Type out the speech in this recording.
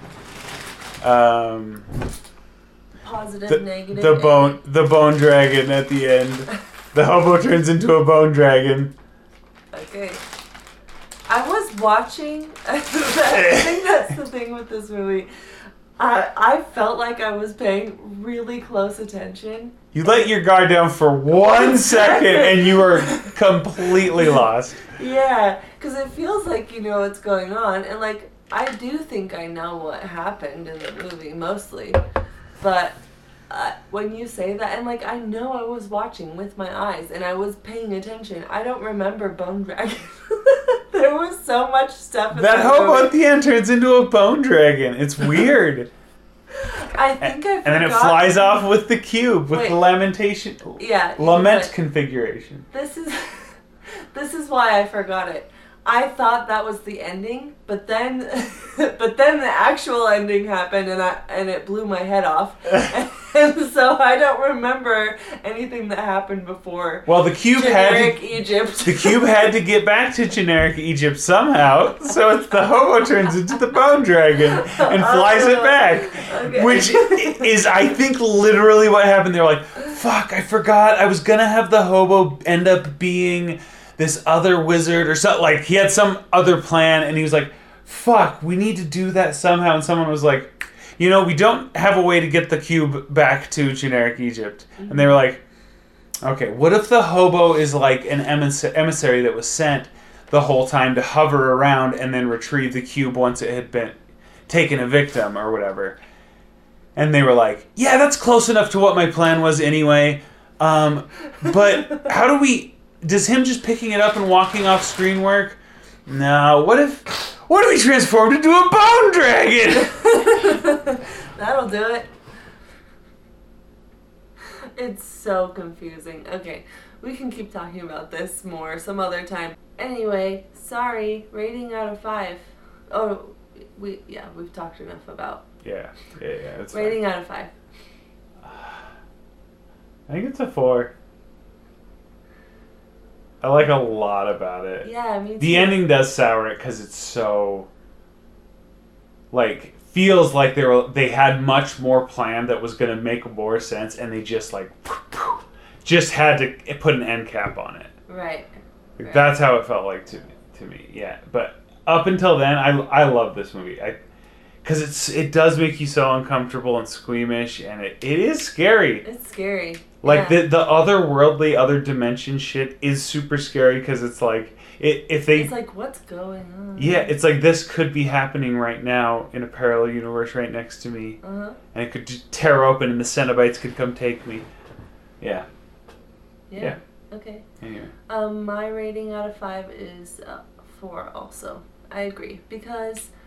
Um, Positive, the, negative. the and- bone, the bone dragon at the end. The hobo turns into a bone dragon. Okay. I was watching. I think that's the thing with this movie. I I felt like I was paying really close attention. You let your guard down for one second and you are completely lost. Yeah, because it feels like you know what's going on, and like I do think I know what happened in the movie mostly, but. Uh, when you say that, and like I know I was watching with my eyes and I was paying attention, I don't remember Bone Dragon. there was so much stuff. In That hobo movie. at the end turns into a bone dragon. It's weird. I think I and then it forgot- flies off with the cube with Wait. the lamentation Yeah. lament but configuration. This is this is why I forgot it. I thought that was the ending, but then but then the actual ending happened and I and it blew my head off. and so I don't remember anything that happened before. Well, the cube generic had to, Egypt. the cube had to get back to generic Egypt somehow, so it's the hobo turns into the bone dragon and flies it Oh, back. okay. Which is, I think, literally what happened. They're like, "Fuck, I forgot. I was gonna have the hobo end up being this other wizard or something. Like he had some other plan, and he was like, "Fuck, we need to do that somehow." And someone was like, "You know, we don't have a way to get the cube back to generic Egypt," and they were like. Okay, what if the hobo is like an emissa- emissary that was sent the whole time to hover around and then retrieve the cube once it had been taken a victim or whatever? And they were like, "Yeah, that's close enough to what my plan was anyway." Um, but how do we? Does him just picking it up and walking off screen work? No. What if? What if we transformed into a bone dragon? That'll do it. It's so confusing. Okay, we can keep talking about this more some other time. Anyway, sorry, rating out of five. Oh, we yeah, we've talked enough about Yeah, yeah, yeah. That's rating out of five. I think it's a four. I like a lot about it. Yeah, me too. The ending does sour it because it's so. Like feels like they were they had much more planned that was gonna make more sense, and they just like, just had to put an end cap on it. Right. Like, Right. That's how it felt like to to me. Yeah, but up until then, I I love this movie. I because it's it does make you so uncomfortable and squeamish, and it, it is scary. It's scary. Like yeah. the the otherworldly, other dimension shit is super scary because it's like it, if they It's like what's going on? yeah, it's like this could be happening right now in a parallel universe right next to me, Uh huh. and it could just tear open and the Cenobites could come take me. Yeah. Yeah. Yeah. Okay. Anyway. Um, my rating out of five is uh, four. Also, I agree because